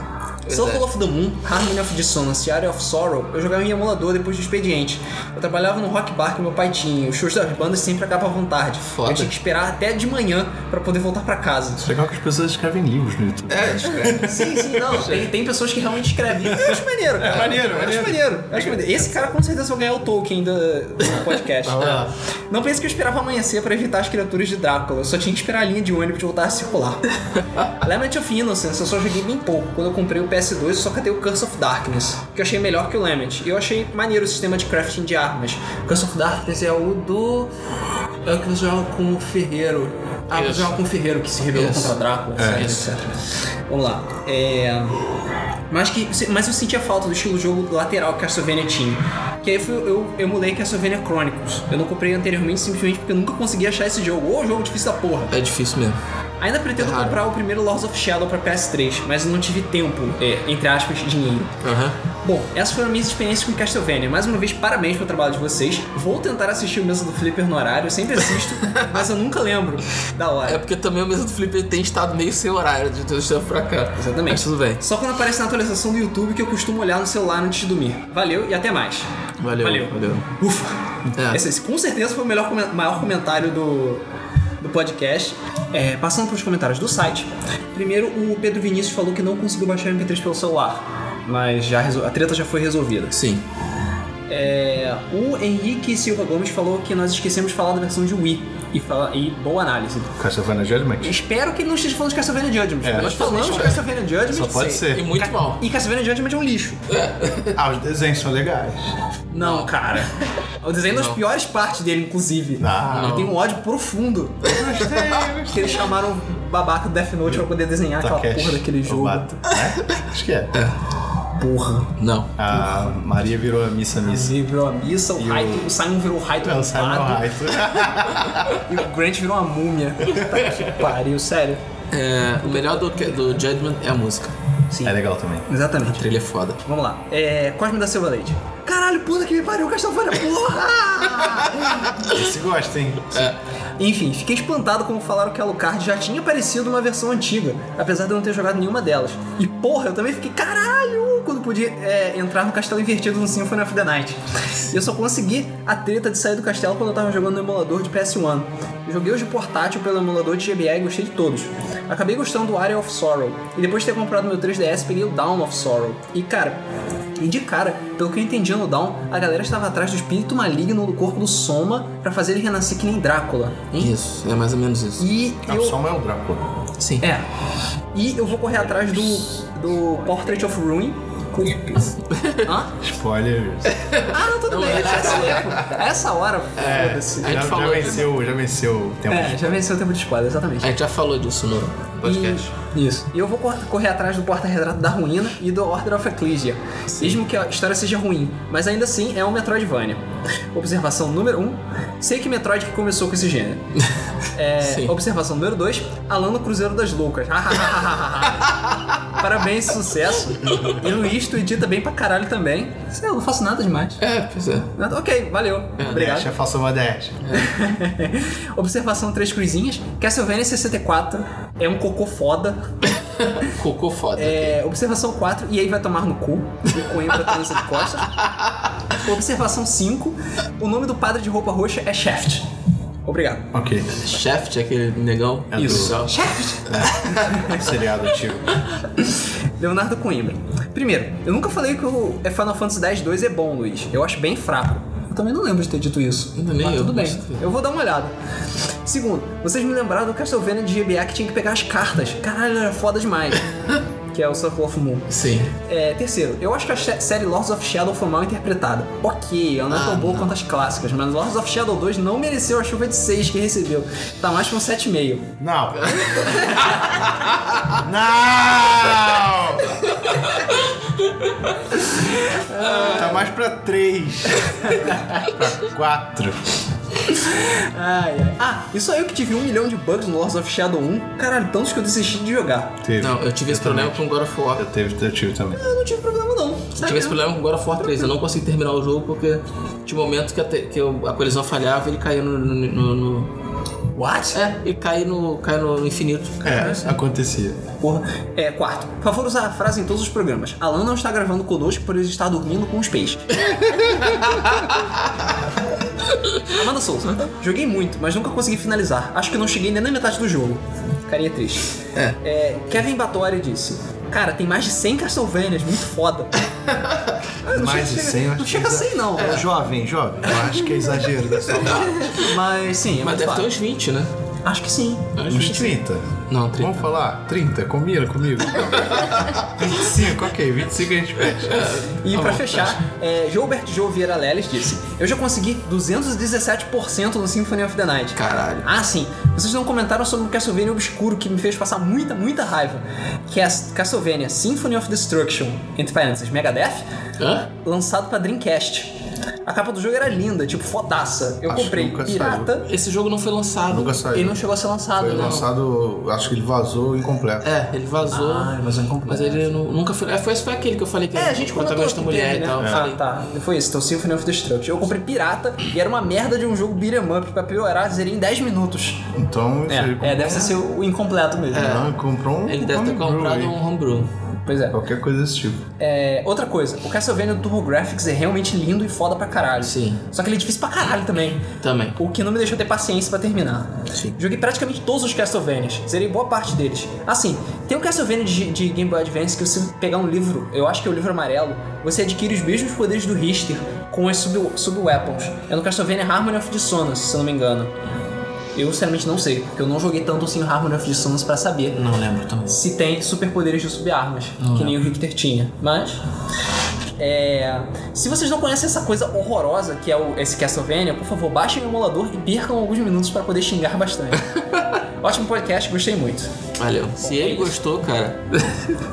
Soul of the Moon, Harmony of Dissonance e Area of Sorrow, eu jogava em emulador depois do expediente. Eu trabalhava no rock bar que meu pai tinha, os shows das bandas sempre acabavam tarde. Foda. Eu tinha que esperar até de manhã pra poder voltar pra casa. Isso é legal que as pessoas escrevem livros no YouTube. É, escreve. Sim, sim, não. Tem, tem pessoas que realmente escrevem. Eu acho maneiro, cara. É maneiro, Eu acho maneiro. maneiro. eu acho maneiro. Esse cara com certeza vai ganhar o Tolkien do, do podcast. Vai lá. Não pense que eu esperava amanhecer pra evitar as criaturas de Drácula. Eu só tinha que esperar a linha de ônibus voltar a circular. é Lament of Innocence assim, eu só joguei bem pouco. Quando eu comprei o PS2, eu só catei o Curse of Darkness, que eu achei melhor que o Lament. E eu achei maneiro o sistema de crafting de armas. Curse of Darkness é o do... É o que você joga com o ferreiro. Ah, você Isso. joga com o ferreiro que se rebelou Isso. contra a Drácula, É. etc, etc. Vamos lá. É... Mas, que, mas eu sentia falta do estilo de jogo lateral que Castlevania tinha. Que aí foi, eu emulei Castlevania Chronicles. Eu não comprei anteriormente simplesmente porque eu nunca consegui achar esse jogo. Ou jogo difícil da porra. É difícil mesmo. Ainda pretendo É raro. comprar o primeiro Lords of Shadow pra PS3, mas não tive tempo, é, entre aspas, dinheiro. Aham. Bom, essas foram minhas experiências com Castlevania. Mais uma vez, parabéns pelo trabalho de vocês. Vou tentar assistir o Mesa do Flipper no horário, eu sempre assisto, mas eu nunca lembro da hora. É porque também o mesa do Flipper tem estado meio sem horário de todo tempo pra cá. Exatamente. Mas tudo bem. Só quando aparece na atualização do YouTube que eu costumo olhar no celular antes de dormir. Valeu e até mais. Valeu. Valeu. valeu. Ufa! É. Esse, esse com certeza foi o melhor, comen- maior comentário do, do podcast. É, passando para os comentários do site. Primeiro, o Pedro Vinícius falou que não conseguiu baixar o MP3 pelo celular. Mas já resol- a treta já foi resolvida. Sim. É, o Henrique Silva Gomes falou que nós esquecemos de falar da versão de Wii. E, fala- e boa análise. Castlevania Judgment. Espero que ele não esteja falando de Castlevania Judgment. É, nós acho que falamos não, de é. Castlevania Judgment. Só pode sim. ser. E muito mal. E Castlevania Judgment é um lixo. Ah, os desenhos são legais. Não, cara. O desenho é uma das Não. piores partes dele, inclusive. Não. Eu tenho um ódio profundo. que eles chamaram o babaca do Death Note pra poder desenhar aquela Takeshi porra daquele jogo. Obata, né? Acho que é. Porra. Não. A Maria virou a missa missa. Você virou a missa, o, E o- Raito, o Simon virou o Raito É. Não, sai no bombado, raio. E o Grant virou uma múmia. Puta que pariu, sério. É, o melhor do, do Judgment é a música. Sim. É legal também. A Exatamente. trilha é foda. Vamos lá. É. Cosme da Silva Leite. Caralho, puta que me pariu, Castlevania, é porra! Você gosta, hein? Enfim, fiquei espantado como falaram que a Alucard já tinha aparecido numa versão antiga, apesar de eu não ter jogado nenhuma delas. E porra, eu também fiquei caralho quando pude é, entrar no castelo invertido no Symphony of the Night. E eu só consegui a treta de sair do castelo quando eu tava jogando no emulador de PS1. Eu joguei os de portátil pelo emulador de GBA e gostei de todos. Acabei gostando do Area of Sorrow, e depois de ter comprado meu 3DS, peguei o Dawn of Sorrow. E cara, e de cara, pelo que eu entendi no Down, a galera estava atrás do espírito maligno do corpo do Soma pra fazer ele renascer que nem Drácula. Hein? Isso, é mais ou menos isso. E Ah, eu. O som é o Drácula. Sim. É. E eu vou correr atrás do. do Portrait of Ruin. Hã? Spoilers. Ah, não, tudo bem. é. A essa hora, É, foda-se. A gente já, já falou, né? venceu, já venceu o tempo. É, já venceu o tempo de spoiler, exatamente. A gente já falou disso no podcast. E, isso. E eu vou cor- correr atrás do porta-retrato da ruína e do Order of Ecclesia. Mesmo que a história seja ruim, mas ainda assim é um Metroidvania. Observação número 1. Um, sei que Metroid que começou com esse gênero. É, Sim. observação número 2. Alan no Cruzeiro das Loucas. Parabéns, sucesso. E Luiz, tu edita bem pra caralho também. Sei, eu não faço nada demais. É, pois é. Nada- Ok, valeu. né? Obrigado. Modéstia, faça modéstia. Observação três cruzinhas. Castlevania 64 é um cocô foda. Cocô foda. É, observação 4, e aí vai tomar no cu. E Coimbra tá nessa de costas. Observação 5, o nome do padre de roupa roxa é Shaft. Obrigado. Ok. Shaft, aquele negão. É Isso. do- Shaft! Seriado antigo. Leonardo é Coimbra. Primeiro, eu nunca falei que o Final Fantasy X 2 é bom, Luiz. Eu acho bem fraco. Eu também não lembro de ter dito isso. Ainda nem mas eu, tudo bem. mas tudo bem. Eu vou dar uma olhada. Segundo, vocês me lembraram do Castlevania de GBA que tinha que pegar as cartas. Caralho, era foda demais. que é o Circle of Moon. Sim. É, terceiro, eu acho que a che- série Lords of Shadow foi mal interpretada. Ok, ela não é Ah, tão boa não. quanto as clássicas, mas Lords of Shadow 2 não mereceu a chuva de 6 que recebeu. Tá mais pra um 7,5. Não! não! tá mais pra três. pra quatro. Ai, ai. Ah, isso aí eu que tive um milhão de bugs no Lords of Shadow 1. Caralho, tantos que eu desisti de jogar. Teve. Não, eu tive esse também. problema com God of War. Eu teve, eu tive também. Eu não tive problema, não. Eu Sério tive esse mesmo. problema com God of War 3. Eu não consegui terminar o jogo porque tinha um momento que a, te- que eu- a colisão falhava e ele caía no. no, no- no- What? é, ele caía no, caía no, no infinito. É, acontecia. Porra. É, quarto. Por favor, usar a frase em todos os programas. Alan não está gravando conosco por ele estar dormindo com os peixes. Amanda Souza. Joguei muito, mas nunca consegui finalizar. Acho que não cheguei nem na metade do jogo. Ficaria triste. É. É, Kevin Batória disse... Cara, tem mais de 100 Castlevanias, muito foda. Ah, não Mais chega- de 100, eu acho Não que É. chega a exa- 100, não. Jovem, jovem. Eu acho que é exagero da sua parte. Mas sim, é Mas muito deve foda. ter uns 20, né? Acho que sim. Uns Uns 20. 30. Não, 30. Vamos falar? 30, combina comigo? 25, ok. 25 a gente fecha. E Tá pra bom, fechar, é, Gilbert Joe Vieira Leles disse: Eu já consegui 217% no Symphony of the Night. Caralho. Ah, sim. Vocês não comentaram sobre o Castlevania Obscuro que me fez passar muita, muita raiva. Que é a Castlevania Symphony of Destruction, entre parênteses, Megadeth, Hã? lançado pra Dreamcast. A capa do jogo era linda, tipo, fodaça. Eu Acho que comprei nunca pirata Esse jogo não foi lançado. Nunca saiu. e não chegou a ser lançado, Foi né? lançado, acho que ele vazou incompleto. É, ele vazou. Ah, mas eu não comprei. Mas ele nu- nunca foi. É, foi, esse foi aquele que eu falei que É, era a gente o comentou protagonista que mulher teve, e tal. É. Né? Eu Ah, falei, tá. Foi isso, então Symphony of Destruction. Eu comprei pirata e era uma merda de um jogo beat'em up pra piorar, zerei em 10 minutos. Então, isso aí É, é, deve ser É. seu- o incompleto mesmo. né? Não, ele comprou tá um. É. Ele deve ter homebrew comprado aí. um homebrew. Pois é. Qualquer coisa desse tipo. É, Outra coisa, o Castlevania do Turbo Graphics é realmente lindo e foda pra caralho. Sim. Só que ele é difícil pra caralho também. Também. O que não me deixou ter paciência pra terminar. Sim. Joguei praticamente todos os Castlevanias, zerei boa parte deles. Assim, tem um Castlevania de, de Game Boy Advance que você pegar um livro, eu acho que é o livro amarelo, você adquire os mesmos poderes do Richter com as sub- sub-weapons. é no Castlevania Harmony of Dissonance, se eu não me engano. Eu sinceramente não sei, porque eu não joguei tanto assim o Harmony of Dissonance pra saber Não lembro também. se tem superpoderes de subarmas, Não, que não. nem o Richter tinha. Mas. é, se vocês não conhecem essa coisa horrorosa que é o, esse Castlevania, por favor, baixem o emulador e percam alguns minutos para poder xingar bastante. Ótimo podcast, gostei muito. Valeu. Se ele gostou, cara.